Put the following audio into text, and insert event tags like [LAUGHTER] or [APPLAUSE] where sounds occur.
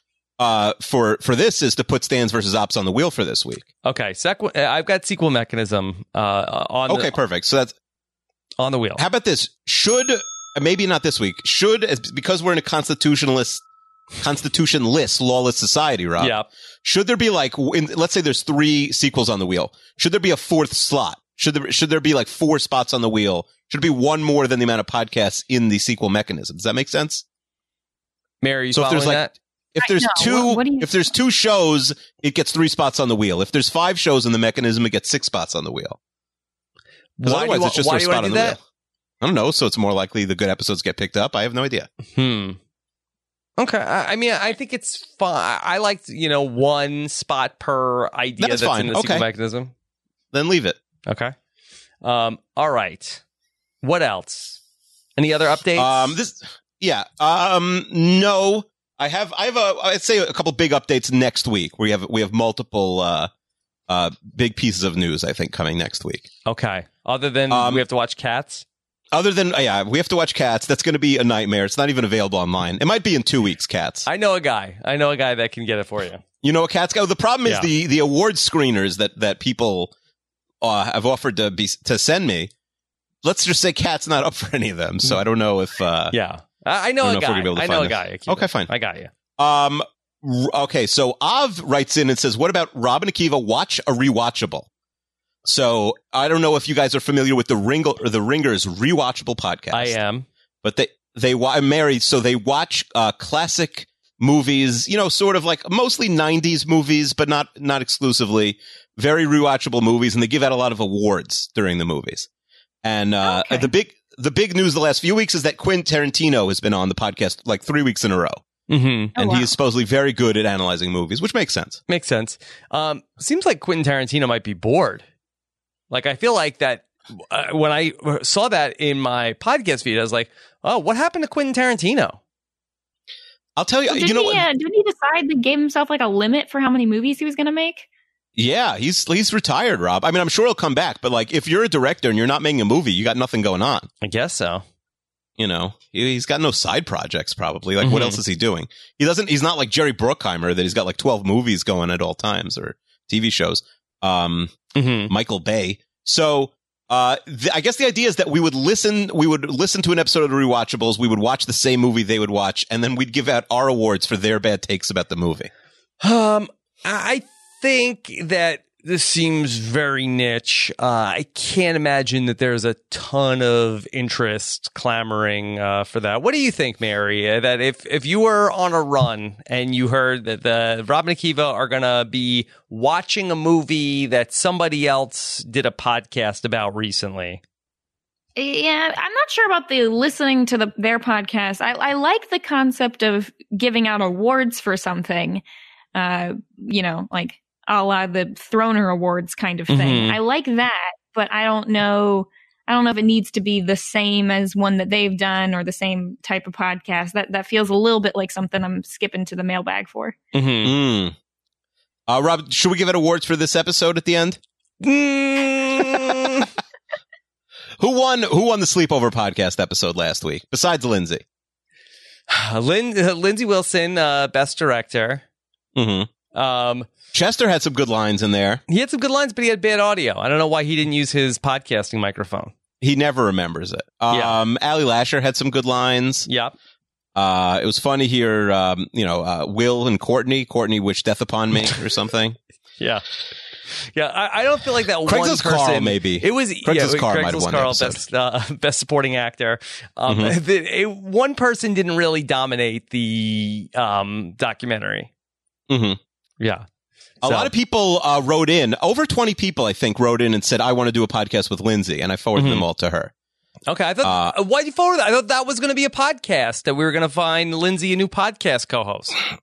uh, for, for this is to put stands versus ops on the wheel for this week. okay. Sequ- uh, I've got sequel mechanism uh, on Okay, the, perfect. So that's, on the wheel. how about this? Should, maybe not this week, should, as- because we're in a constitutionalist, constitutionless, lawless society, Rob. Yeah. Should there be like, in, let's say there's three sequels on the wheel. Should there be a fourth slot? Should there, should there be like four spots on the wheel? Should it be one more than the amount of podcasts in the sequel mechanism? Does that make sense? Mary, you So if following there's like- that? If I there's know. two, What- what do you- if there's two shows, it gets three spots on the wheel. If there's five shows in the mechanism, it gets six spots on the wheel. Why do 'Cause you otherwise wa- it's just why a do you wanna spot do on the that? wheel. I don't know. So it's more likely the good episodes get picked up. I have no idea. Hmm. Hmm. Okay. I, I mean, I think it's fine. I liked, you know, one spot per idea That's that's, fine. in the sequel Okay. mechanism. Then leave it. Okay. Um. All right. What else? Any other updates? Um, this, yeah. Um, no, I have, I have a, I'd say a couple big updates next week. We have, we have multiple, uh, uh, big pieces of news, I think, coming next week. okay. Other than Um, we have to watch cats. Other than, yeah, we have to watch Cats. That's going to be a nightmare. It's not even available online. It might be in two weeks, Cats. I know a guy. I know a guy that can get it [LAUGHS] for you. you know what Cats go? The problem is Yeah. the, the award screeners that, that people, uh, have offered to be, to send me. Let's just say Cats not up for any of them. Hmm. So I don't know if, uh, Yeah. I, I know a I don't know if we're guy. gonna be able to I know find a it. guy. Akiva. okay, fine. I got you. Um. r- Okay, so Av writes in and says, "What about Rob and Akiva? Watch a rewatchable." So I don't know if you guys are familiar with the Ringle or the Ringers rewatchable podcast. I uh, am. but they they wa- married, so they watch uh, classic movies. You know, sort of like mostly '90s movies, but not not exclusively. Very rewatchable movies, and they give out a lot of awards during the movies. And uh, Okay. the big the big news the last few weeks is that Quentin Tarantino has been on the podcast like three weeks in a row hmm Oh, and wow. he is supposedly very good at analyzing movies, which makes sense. Makes sense. Um, seems like Quentin Tarantino might be bored. Like I feel like that uh, when I saw that in my podcast feed, I was like, "Oh, what happened to Quentin Tarantino?" I'll tell you, Well, you didn't know, what? he? Uh, didn't he decide to give himself like a limit for how many movies he was going to make? yeah, he's he's retired, Rob. I mean, I'm sure he'll come back, but like, if you're a director and you're not making a movie, you got nothing going on. I guess so. You know, he, he's got no side projects probably. Like, Mm-hmm. what Mhm. else is he doing? He doesn't. He's not like Jerry Bruckheimer that he's got like 12 movies going at all times or TV shows. Um, hmm Michael Bay. So uh, th- I guess the idea is that we would listen, we would listen to an episode of the Rewatchables, we would watch the same movie they would watch, and then we'd give out our awards for their bad takes about the movie. Um, I think that this seems very niche. Uh, I can't imagine that there's a ton of interest clamoring uh, for that. What do you think, Mary? Uh, That if if you were on a run and you heard that the Rob and Akiva are gonna be watching a movie that somebody else did a podcast about recently, Yeah, I'm not sure about the listening to the their podcast. I, I like the concept of giving out awards for something, uh, you know, like a la the Throner Awards kind of thing. Mhm. I like that, but I don't know. I don't know if it needs to be the same as one that they've done or the same type of podcast. That that feels a little bit like something I'm skipping to the mailbag for. mm-hmm. Mm. Uh, Rob, should we give out awards for this episode at the end? Mm. Who won? Who won the sleepover podcast episode last week? Besides Lindsay, Lin- Lindsay Wilson, uh, best director. mm-hmm. Um, Chester had some good lines in there. He had some good lines, but he had bad audio. I don't know why he didn't use his podcasting microphone. He never remembers it. Yeah. Um, Ali Lasher had some good lines. Yep. Uh, it was fun to hear, um, you know, uh, Will and Courtney. Courtney wish death [LAUGHS] upon me or something. Yeah. Yeah, I, I don't feel like that one Craigslist person. Carl, maybe. It was yeah, Craigslist it- Carl might have Craigslist won that Carl, episode. best uh, [LAUGHS] best supporting actor. Um, Mhm. [LAUGHS] the- it- one person didn't really dominate the um, documentary. hmm Yeah, A So- lot of people uh, wrote in. Over 20 people, I think, wrote in and said, I want to do a podcast with Lindsay. And I forwarded Mhm. them all to her. Okay, I thought uh, why you forward that? I thought that was going to be a podcast that we were going to find Lindsay a new podcast co-host.